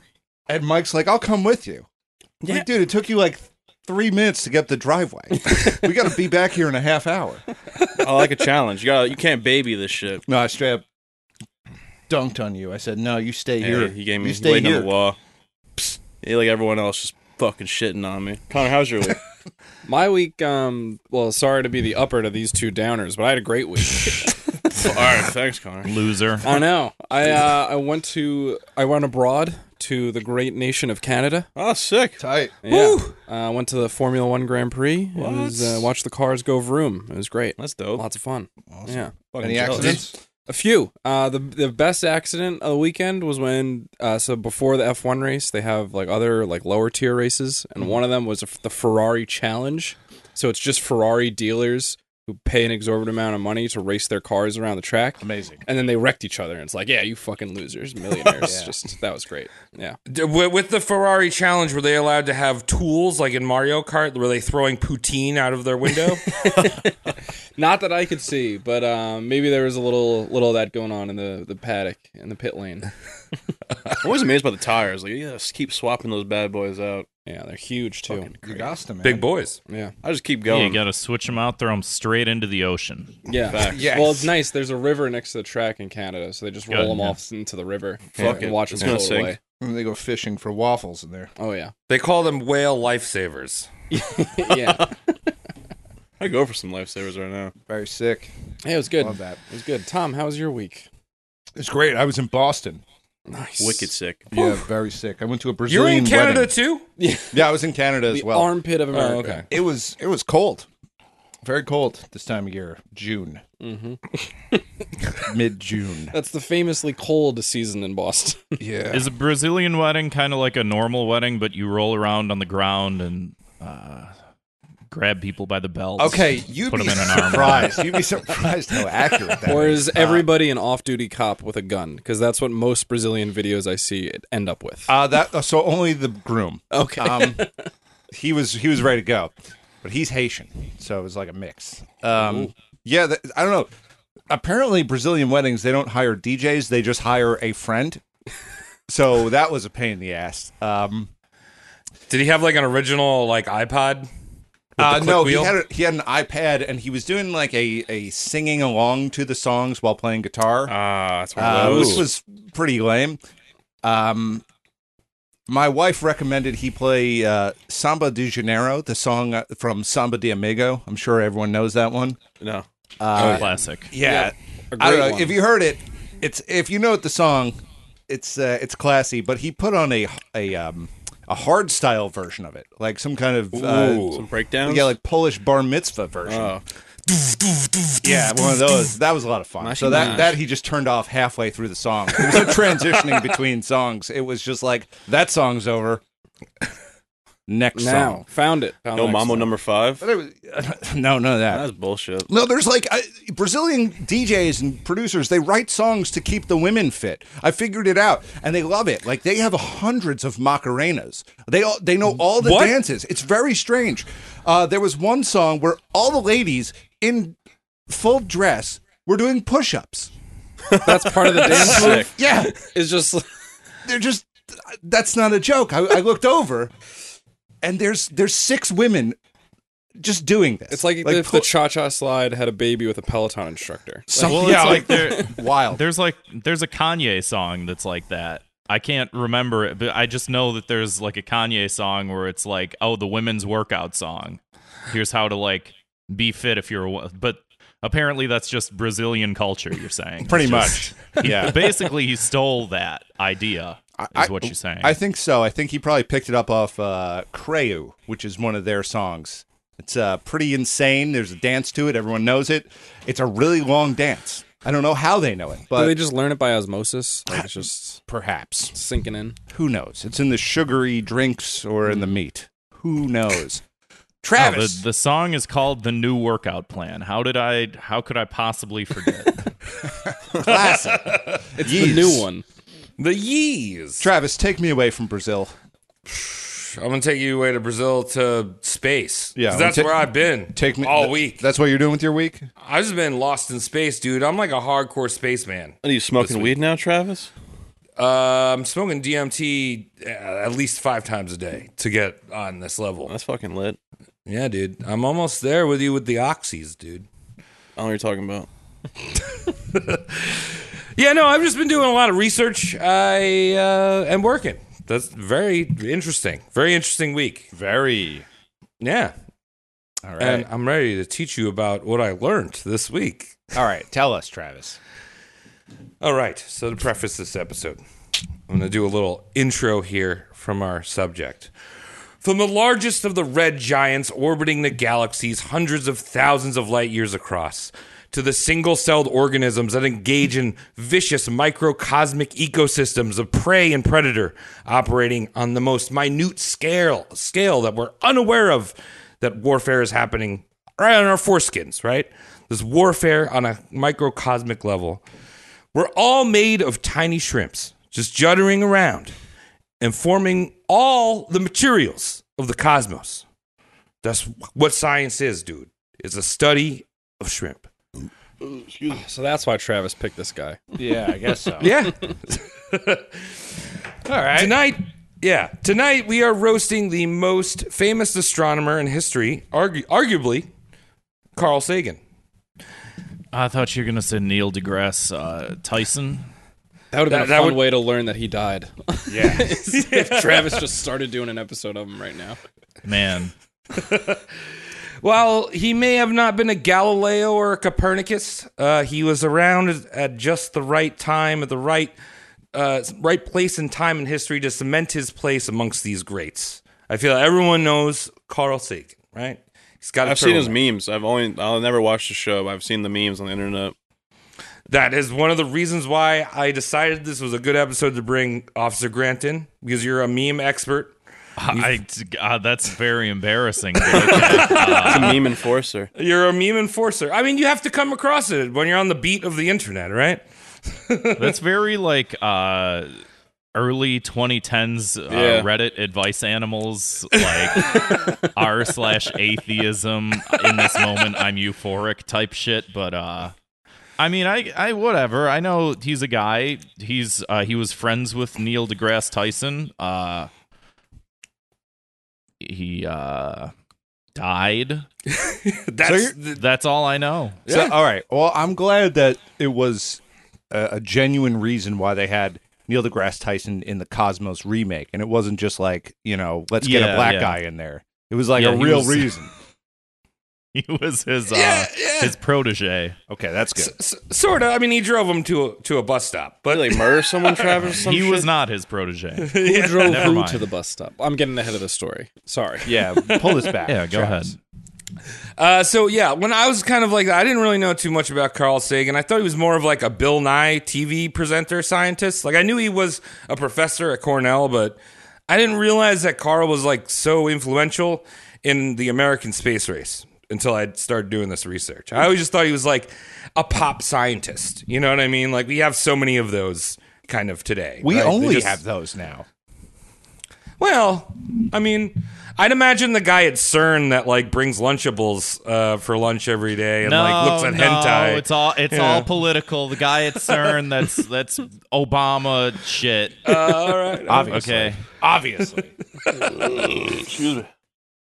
and Mike's like, "I'll come with you." I'm like, dude, it took you like three minutes to get up the driveway. we got to be back here in a half hour. I like a challenge. You got you can't baby this shit. No, I straight up dunked on you. I said, "No, you stay Hey, here." he gave You me he stay laid here. on the law. He, like everyone else, just fucking shitting on me. Connor, how's your week? My week, um, well, sorry to be the upper to these two downers, but I had a great week. All right, thanks, Connor. Loser. I know. I uh, I went to I went abroad to the great nation of Canada. Oh, sick. Tight. Yeah, uh, went to the Formula One Grand Prix. It was, uh, watched the cars go vroom. It was great. That's dope. Lots of fun. Yeah, Fucking Any jealous. accidents? a few. Uh, the the best accident of the weekend was when uh, so before the F one race, they have like other like lower tier races, Mm-hmm. and one of them was the Ferrari Challenge. So it's just Ferrari dealers who pay an exorbitant amount of money to race their cars around the track. Amazing. and then they wrecked each other and it's like yeah you fucking losers millionaires just that was great yeah D- wi- With the Ferrari challenge, were they allowed to have tools like in Mario Kart? Were they throwing poutine out of their window? not that i could see but um, maybe there was a little little of that going on in the the paddock in the pit lane I'm always amazed by the tires. Like, yeah, just keep swapping those bad boys out. yeah they're huge too You got them, man. Big boys. yeah I just keep Yeah, going. you gotta switch them out. Throw them straight into the ocean. yeah Yes. well it's nice there's a river next to the track in canada so they just roll Good, them yeah. off into the river Fuck and it. watch them It's gonna float sink. away And they go fishing for waffles in there. oh yeah They call them whale lifesavers. yeah I go for some lifesavers right now. Very sick. hey, it was good Love that. it was good tom how was your week It's great. I was in Boston. nice Wicked sick. Yeah, very sick. I went to a Brazilian. You're in Canada wedding. too? Yeah, I was in Canada as the well. Oh, armpit of america okay. it was it was cold very cold this time of year june Mm-hmm. mid-june that's the famously cold season in boston yeah Is a Brazilian wedding kind of like a normal wedding, but you roll around on the ground and uh, grab people by the belts? okay you'd Put be 'em in an arm. surprised you'd be surprised how accurate that Or is. is everybody an off-duty cop with a gun? Because that's what most Brazilian videos I see it end up with. Uh, uh that uh, so only the groom Oh. okay. um he was he was ready to go but he's haitian so it was like a mix um yeah that, i don't know apparently brazilian weddings they don't hire djs they just hire a friend so that was a pain in the ass um Did he have like an original like iPod? with the Uh, click no, wheel? he had a, he had an iPad and he was doing like a, a singing along to the songs while playing guitar, Ah, that's one of uh, those. which was pretty lame. Um, my wife recommended he play uh, Samba de Janeiro, the song uh, from Samba de Amigo. I'm sure everyone knows that one. No. Uh, Uh, Classic. Yeah, A I don't great know one. if you heard it. It's if you know the song, it's uh, it's classy. But he put on a a um, a hard style version of it, like some kind of uh, Some breakdowns? yeah, like Polish bar mitzvah version. Oh. Yeah, one of those. That was a lot of fun. so that that he just turned off halfway through the song. It was no transitioning between songs. It was just like that song's over. Next Now, song. found it. Found No the next Mambo song. number five. But it was- no, no, that. That's bullshit. No, there's like I, Brazilian DJs and producers. They write songs to keep the women fit. I figured it out, and they love it. Like they have hundreds of macarenas. They all, they know all the What? dances. It's very strange. Uh, there was one song where all the ladies in full dress were doing push-ups. That's part of the dance move. Yeah, It's just they're just. That's not a joke. I, I looked over, and there's there's six women just doing this. it's like, if pull- the cha cha slide had a baby with a Peloton instructor. some- Well, yeah, it's like like, there, wild. there's like there's a Kanye song that's like that. I can't remember it, but I just know that there's like a Kanye song where it's like, oh, the women's workout song. Here's how to like be fit if you're a wo-" but apparently that's just Brazilian culture. You're saying Pretty It's much. just- he- basically, he stole that idea. Is I- what you're saying. I think so. I think he probably picked it up off uh, Creu, which is one of their songs. It's uh, pretty insane. There's a dance to it. Everyone knows it. It's a really long dance. I don't know how they know it, Do they but just learn it by osmosis? Like it's just perhaps. sinking in. Who knows? It's in the sugary drinks or in the meat. Who knows? Oh, Travis. the, the song is called "The New Workout Plan." How did I? How could I possibly forget? classic. it's The new one. The Yeez. Travis, take me away from Brazil. I'm gonna take you away to Brazil to space. Yeah, 'Cause that's ta- where I've been. Take me all th- week. That's what you're doing with your week? I've just been lost in space, dude. I'm like a hardcore spaceman. Are you smoking weed now, Travis? Uh, I'm smoking DMT uh, at least five times a day to get on this level. That's fucking lit. Yeah, dude. I'm almost there with you with the oxys, dude. I don't know what you're talking about. Yeah, no, I've just been doing a lot of research. I uh, am working. That's very interesting. Very interesting week. Very. Yeah. All right. And I'm ready to teach you about what I learned this week. All right. Tell us, Travis. All right. So to preface this episode, I'm going to do a little intro here from our subject. From the largest of the red giants orbiting the galaxies hundreds of thousands of light years across, to the single celled organisms that engage in vicious microcosmic ecosystems of prey and predator, operating on the most minute scale, scale that we're unaware of, that warfare is happening right on our foreskins, right? This warfare on a microcosmic level. We're all made of tiny shrimps, just juddering around and forming all the materials of the cosmos. That's what science is, dude. It's a study of shrimp. So that's why Travis picked this guy. Yeah, I guess so. Yeah. all right. Tonight, yeah, tonight we are roasting the most famous astronomer in history, argu- arguably Carl Sagan. I thought you were gonna say Neil deGrasse uh, Tyson. That would have been a That- that fun would- way to learn that he died. yeah. if Travis just started doing an episode of him right now. Man, While he may have not been a Galileo or a Copernicus, uh, he was around at just the right time, at the right uh, right place and time in history to cement his place amongst these greats. I feel everyone knows Carl Sagan, right? He's got. a I've seen his turtleneck. memes. I've only I'll never watch the show. but I've seen the memes on the internet. That is one of the reasons why I decided this was a good episode to bring Officer Grant in because you're a meme expert. I, God, that's very embarrassing. but okay. It's a meme enforcer. You're a meme enforcer. I mean, you have to come across it when you're on the beat of the internet, right? that's very like uh, early 2010s uh, Yeah. Reddit advice animals, like r slash atheism. In this moment, I'm euphoric type shit. But uh, I mean, I, I whatever. I know he's a guy. He's uh, he was friends with Neil deGrasse Tyson. Uh, he uh, died. That's you're- the- That's all I know. So, all right. Well, I'm glad that it was a, a genuine reason why they had Neil deGrasse Tyson in the Cosmos remake, and it wasn't just like you know, let's get a Yeah, black yeah. guy in there. It was like Yeah, a he real was- reason. He was his uh, yeah. his protege. Okay, that's good. sort of. I mean, he drove him to a, to a bus stop, Did but they murder someone, Travis? or some he was shit? not his protege. Who drove Never who mind. to the bus stop? I'm getting ahead of the story. Sorry. Yeah, pull this back. yeah, go Travis. ahead. uh, so yeah, when I was kind of like, I didn't really know too much about Carl Sagan. I thought he was more of like a Bill Nye TV presenter, scientist. Like I knew he was a professor at Cornell, but I didn't realize that Carl was like so influential in the American space race until I started doing this research. I always just thought he was like a pop scientist. You know what I mean? Like we have so many of those kind of today. We right? They only just- have those now. Well, I mean, I'd imagine the guy at CERN that like brings Lunchables uh, for lunch every day and no, like looks at no, hentai. It's all it's all political. The guy at CERN that's that's Obama shit. Uh, all right. Obviously. okay. Obviously.